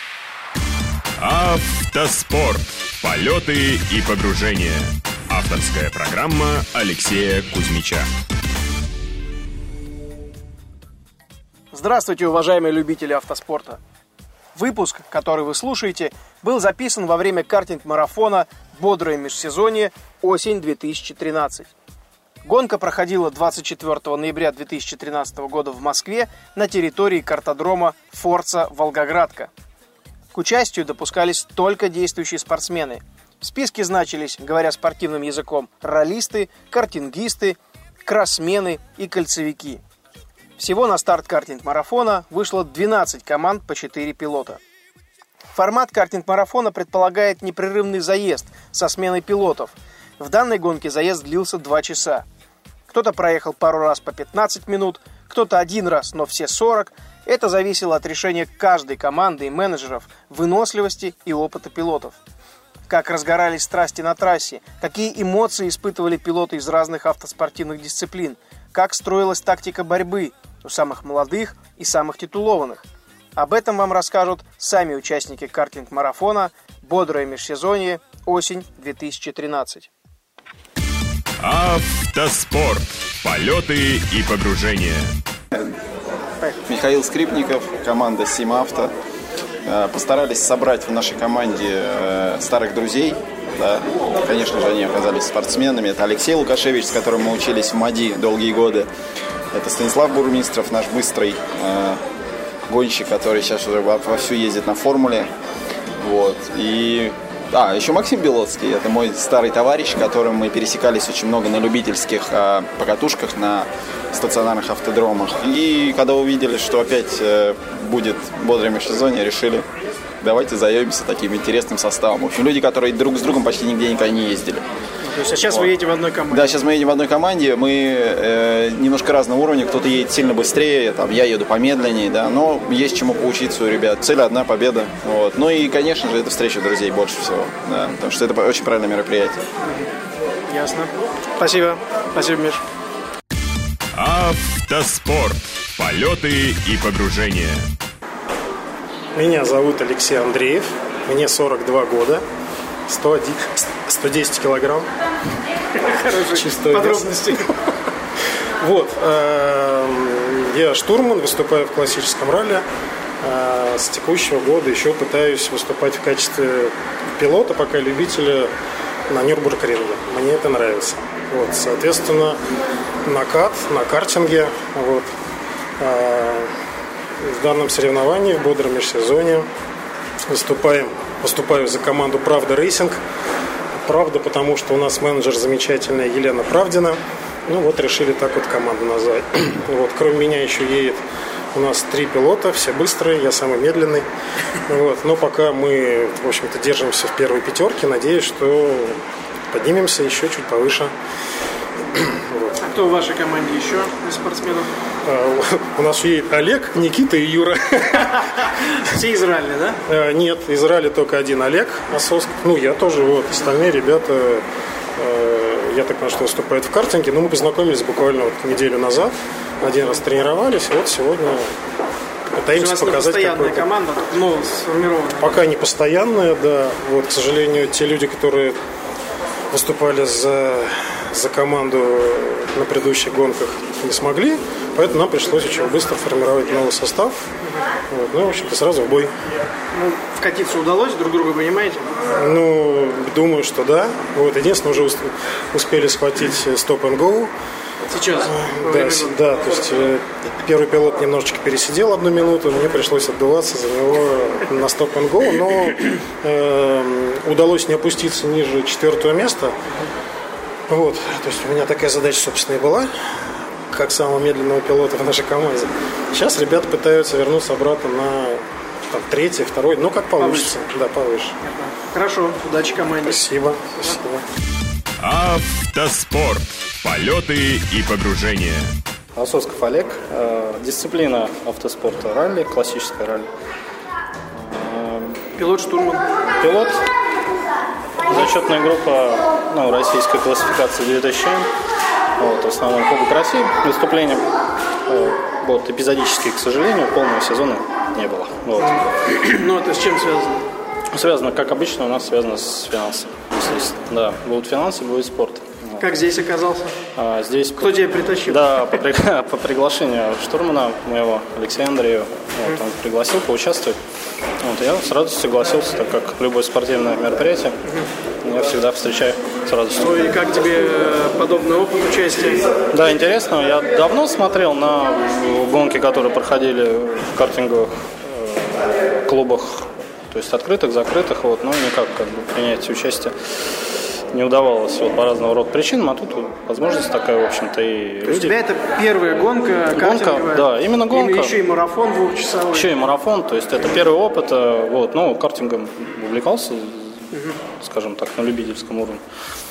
Автоспорт. Полеты и погружения. Авторская программа Алексея Кузьмича. Здравствуйте, уважаемые любители автоспорта. Выпуск, который вы слушаете, был записан во время картинг-марафона «Бодрое межсезонье. Осень 2013». Гонка проходила 24 ноября 2013 года в Москве на территории картодрома Форца Волгоградка. К участию допускались только действующие спортсмены. В списке значились, говоря спортивным языком, ролисты, картингисты, кроссмены и кольцевики – всего на старт картинг-марафона вышло 12 команд по 4 пилота. Формат картинг-марафона предполагает непрерывный заезд со сменой пилотов. В данной гонке заезд длился 2 часа. Кто-то проехал пару раз по 15 минут, кто-то один раз, но все 40. Это зависело от решения каждой команды и менеджеров, выносливости и опыта пилотов. Как разгорались страсти на трассе, какие эмоции испытывали пилоты из разных автоспортивных дисциплин, как строилась тактика борьбы, у самых молодых и самых титулованных. Об этом вам расскажут сами участники картинг-марафона «Бодрое межсезонье. Осень 2013». Автоспорт. Полеты и погружения. Михаил Скрипников, команда Симавто. Э, постарались собрать в нашей команде э, старых друзей. Да. Конечно же, они оказались спортсменами. Это Алексей Лукашевич, с которым мы учились в МАДИ долгие годы. Это Станислав Бурмистров, наш быстрый э, гонщик, который сейчас уже вовсю ездит на формуле. Вот. И а, еще Максим Белоцкий, это мой старый товарищ, которым мы пересекались очень много на любительских э, покатушках, на стационарных автодромах. И когда увидели, что опять э, будет бодрое межсезонье, решили, давайте заемемся таким интересным составом. В общем, люди, которые друг с другом почти нигде никогда не ездили. То есть, а сейчас вот. вы едете в одной команде? Да, сейчас мы едем в одной команде. Мы э, немножко разного уровня. Кто-то едет сильно быстрее, там, я еду помедленнее, да. Но есть чему поучиться у ребят. Цель одна победа. Вот. Ну и, конечно же, это встреча друзей больше всего. Да, потому что это очень правильное мероприятие. Ясно. Спасибо. Спасибо, Миш. Автоспорт. Полеты и погружения. Меня зовут Алексей Андреев. Мне 42 года. 101, 110 килограмм. Хорошие подробности. Вот. Эм, я штурман, выступаю в классическом ралли. Э, с текущего года еще пытаюсь выступать в качестве пилота, пока любителя на Нюрбург-ринге. Мне это нравится. Вот, соответственно, накат на картинге. Вот. Э, в данном соревновании в бодром межсезонье выступаем выступаю за команду «Правда Рейсинг». «Правда», потому что у нас менеджер замечательная Елена Правдина. Ну вот решили так вот команду назвать. Вот, кроме меня еще едет у нас три пилота, все быстрые, я самый медленный. Вот. Но пока мы, в общем-то, держимся в первой пятерке, надеюсь, что поднимемся еще чуть повыше. Вот. Кто в вашей команде еще из спортсменов? А, у нас едет Олег, Никита и Юра. Все Израиля, да? А, нет, Израиля только один Олег Ососков. Ну, я тоже, вот, остальные ребята, а, я так понимаю, что выступают в картинге. Но мы познакомились буквально вот неделю назад. Один раз тренировались, вот сегодня пытаемся показать постоянная команда, но сформированная. Пока не постоянная, да. Вот, к сожалению, те люди, которые выступали за, за команду на предыдущих гонках, не смогли. Поэтому нам пришлось очень быстро формировать новый состав. Вот, ну, в общем-то, сразу в бой. Ну, вкатиться удалось, друг друга понимаете? Ну, думаю, что да. Вот, единственное, уже успели схватить стоп and go. Сейчас? Да, да, то есть э, первый пилот немножечко пересидел одну минуту, мне пришлось отдуваться за него на стоп and go, но э, удалось не опуститься ниже четвертого места. Вот, то есть у меня такая задача, собственно, и была как самого медленного пилота в нашей команде. Сейчас ребята пытаются вернуться обратно на там, третий, второй, ну как получится. Повыше. Да, повыше. Хорошо, удачи команде. Спасибо. Спасибо. Автоспорт. Полеты и погружения. Ососков Олег. Э, дисциплина автоспорта ралли, классическая ралли. Э, пилот штурман. Пилот. Зачетная группа ну, российской классификации 2000 Вот, в основном Кубок России выступления. Э, Вот, эпизодически, к сожалению, полного сезона не было. Вот. Ну, это с чем связано? Связано, как обычно, у нас связано с финансами. Да, будут финансы, будет спорт. Как здесь оказался? А здесь Кто тебя притащил? Да, по, при- по приглашению штурмана моего Алексея Андреева. Вот, он пригласил поучаствовать. Вот, я с радостью согласился, так как любое спортивное мероприятие я всегда встречаю с радостью. Ну и как тебе э, подобный опыт участия? Да, интересно. Я давно смотрел на гонки, которые проходили в картинговых э, клубах, то есть открытых, закрытых, вот, но никак как бы принять участие не удавалось вот, по разного рода причинам, а тут вот возможность такая, в общем-то, и То есть у тебя это первая гонка картинговая? да, именно гонка. И еще и марафон двухчасовой. Еще и марафон, то есть это первый опыт, э, вот, ну, картингом увлекался, скажем так, на любительском уровне.